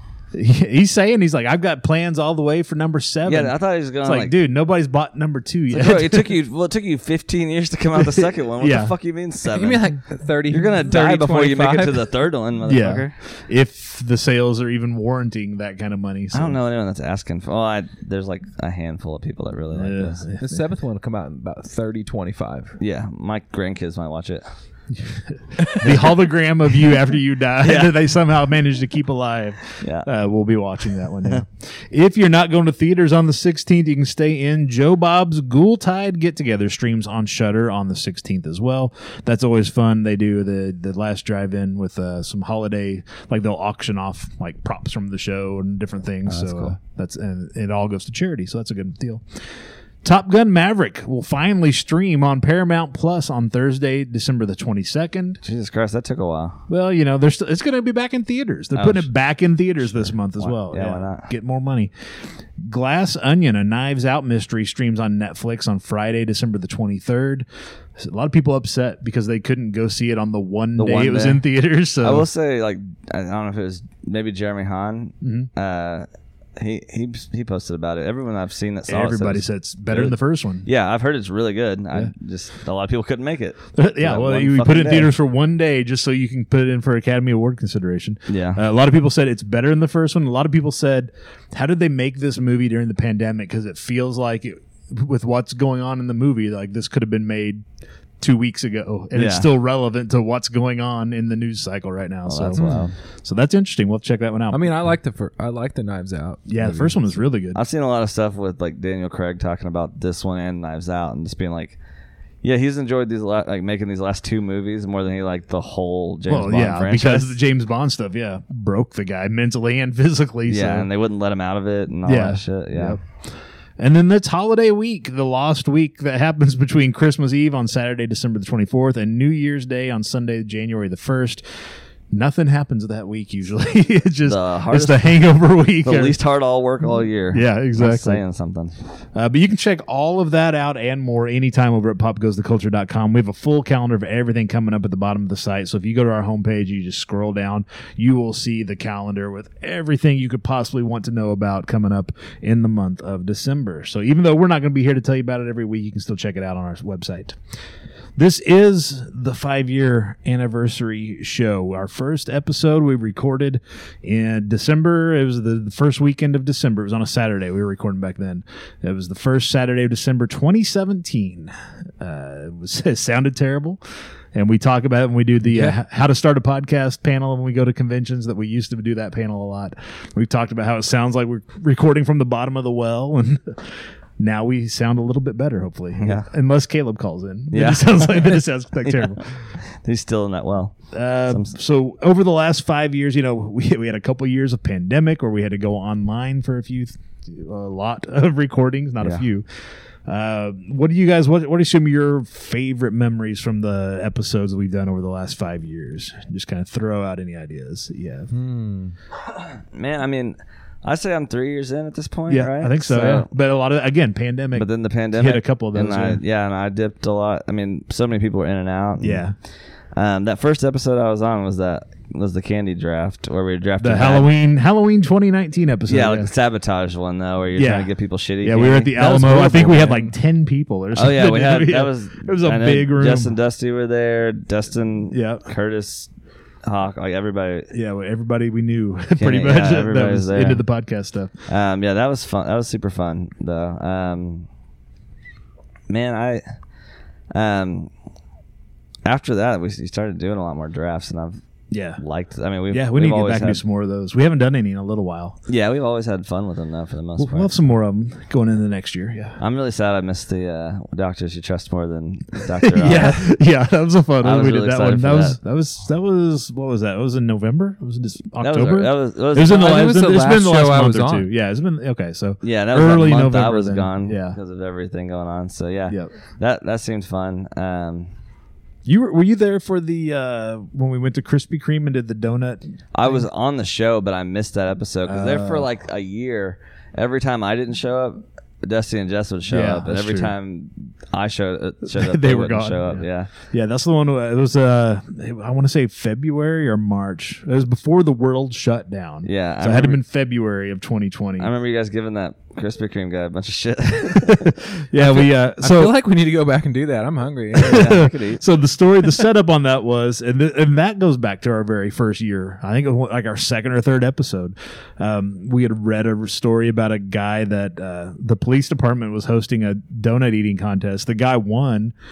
He's saying he's like, I've got plans all the way for number seven. Yeah, I thought he was going it's like, like, oh, dude, nobody's bought number two yet. Bro, it took you well, it took you 15 years to come out the second one. What Yeah. the fuck you mean seven? You mean like thirty? You're gonna die 30, before you make it to 25? the third one, yeah, motherfucker. if the sales are even warranting that kind of money. So. I don't know anyone that's asking for. Oh, I, there's like a handful of people that really like Yeah. this. The seventh one will come out in about 30, 25. Yeah, my grandkids might watch it. the hologram of you after you die that they somehow managed to keep alive. Yeah. Uh, we'll be watching that one now. if you're not going to theaters on the 16th, you can stay in. Joe Bob's Ghoul Tide Get Together streams on Shutter on the 16th as well. That's always fun. They do the the last drive in with uh, some holiday, like they'll auction off like props from the show and different things. so uh, that's and it all goes to charity. So that's a good deal. Top Gun Maverick will finally stream on Paramount Plus on Thursday, December the 22nd. Jesus Christ, that took a while. Well, you know, they're still, it's going to be back in theaters. They're putting it back in theaters this month as well. yeah, Oh, why not? Get more money. Glass Onion, a Knives Out mystery, streams on Netflix on Friday, December the 23rd. A lot of people upset because they couldn't go see it on the one day one it was day. in theaters. So I will say, like, I don't know if it was maybe Jeremy Hahn. Mm-hmm. Uh, he he he posted about it. Everyone I've seen that saw everybody it said it's better than the first one. Yeah, I've heard it's really good. I just a lot of people couldn't make it. yeah, That well, one you put fucking it in day. theaters for one day just so you can put it in for Academy Award consideration. Yeah. Uh, a lot of people said it's better than the first one. A lot of people said, "How did they make this movie during the pandemic? Because it feels like it, with what's going on in the movie, like this could have been made." Two weeks ago, and it's Yeah. Oh, still relevant to what's going on in the news cycle right now. so, that's wild. so that's interesting. We'll check that one out. I mean, I like the fir- I like the Knives Out. yeah, the first one was really good. I've seen a lot of stuff with like Daniel Craig talking about this one and Knives Out, and just being like, yeah, he's enjoyed these la- like making these last two movies more than he liked the whole James well, Bond yeah, franchise. because the James Bond stuff, yeah, broke the guy mentally and physically. yeah, so. and they wouldn't let him out of it and all that shit. Yeah, Yep. And then that's holiday week, the lost week that happens between Christmas Eve on Saturday, December the 24th, and New Year's Day on Sunday, January the 1st. Nothing happens that week usually. it's just The it's hardest- the hangover week. the least hard all work all year. Yeah, That's exactly. saying something. Uh, but you can check all of that out and more anytime over at popgoestheculture.com. We have a full calendar of everything coming up at the bottom of the site. So if you go to our homepage, you just scroll down, you will see the calendar with everything you could possibly want to know about coming up in the month of December. So even though we're not going to be here to tell you about it every week, you can still check it out on our website. This is the five year anniversary show. Our first episode we recorded in December. It was the the first weekend of December. It was on a Saturday. We were recording back then. It was the first Saturday of December 2017. Uh, it, was, it sounded terrible. And we talk about it when we do the uh, how to start a podcast panel when we go to conventions that we used to do that panel a lot. We've talked about how it sounds like we're recording from the bottom of the well and Now we sound a little bit better, hopefully. Yeah. Unless Caleb calls in. It Yeah. just sounds like that just sounds like terrible. He's still in that well. Um, so over the last five years, you know, we, we had a couple years of pandemic where we had to go online for a few, a lot of recordings, not Yeah. a few. Uh, what do you guys? What what are some of your favorite memories from the episodes that we've done over the last five years? Just kind of throw out any ideas that you Hmm. have. Man, I mean, I say I'm three years in at this point, Yeah, right? I think so. yeah. But a lot of again, pandemic. But then the pandemic a couple of those, and I, yeah. yeah, and I dipped a lot. I mean, so many people were in and out. and, yeah, Um, that first episode I was on was that was the candy draft where we were drafting the back- Halloween Halloween 2019 episode. Yeah, like the sabotage one though, where you're Yeah. trying to get people shitty. Yeah, we were at the That was Alamo. I horrible, think we had man. like 10 people or Oh something. yeah, we had Yeah. that was it was a I know big room. Justin Dusty were there. Dustin, Yeah. Curtis, Hawk, like everybody. yeah, well, everybody we knew pretty yeah, much that everybody's was there. into the podcast stuff. Um, yeah, that was fun. That was super fun though. Um, man, I um, after that we s- started doing a lot more drafts, and I've Yeah. liked. I mean, we Yeah, we need to get back and do some more of those. We haven't done any in a little while. Yeah, we've always had fun with them though, for the most We'll, we'll part. have some more of them going into the next year. Yeah. I'm really sad I missed the uh, doctors you trust more than Doctor. yeah, yeah, that was a fun I one. was we really did that excited one. for That was that. that was that was what was that? It was in November. It was in this That was, October. that was, that was, it was in the I think last. it was the it's been last the last show I month was or on. two. Yeah, it's been okay. So Yeah, that was early early month November. I was then. gone Yeah, because of everything going on. So yeah, Yep. that that seemed fun. Um, you were, were you there for the uh when we went to Krispy Kreme and did the donut? I was on the show, but I missed that episode because there for Oh. like a year. Every time I didn't show up, Dusty and Jess would show Yeah, up, and that's every true. time I showed uh, showed up, They they, were wouldn't gone, show up. yeah. Yeah, Yeah, that's the one. It was uh, I want to say February or March. It was before the world shut down. Yeah, I so it had to remember- been February of 2020. I remember you guys giving that Krispy Kreme guy a bunch of shit. yeah, we uh, I so feel like we need to go back and do that. I'm hungry. yeah, I could eat. so the story, the setup on that was, and th- and that goes back to our very first year. I think it was like our second or third episode. Um, we had read a story about a guy that uh, the police department was hosting a donut eating contest. The guy won.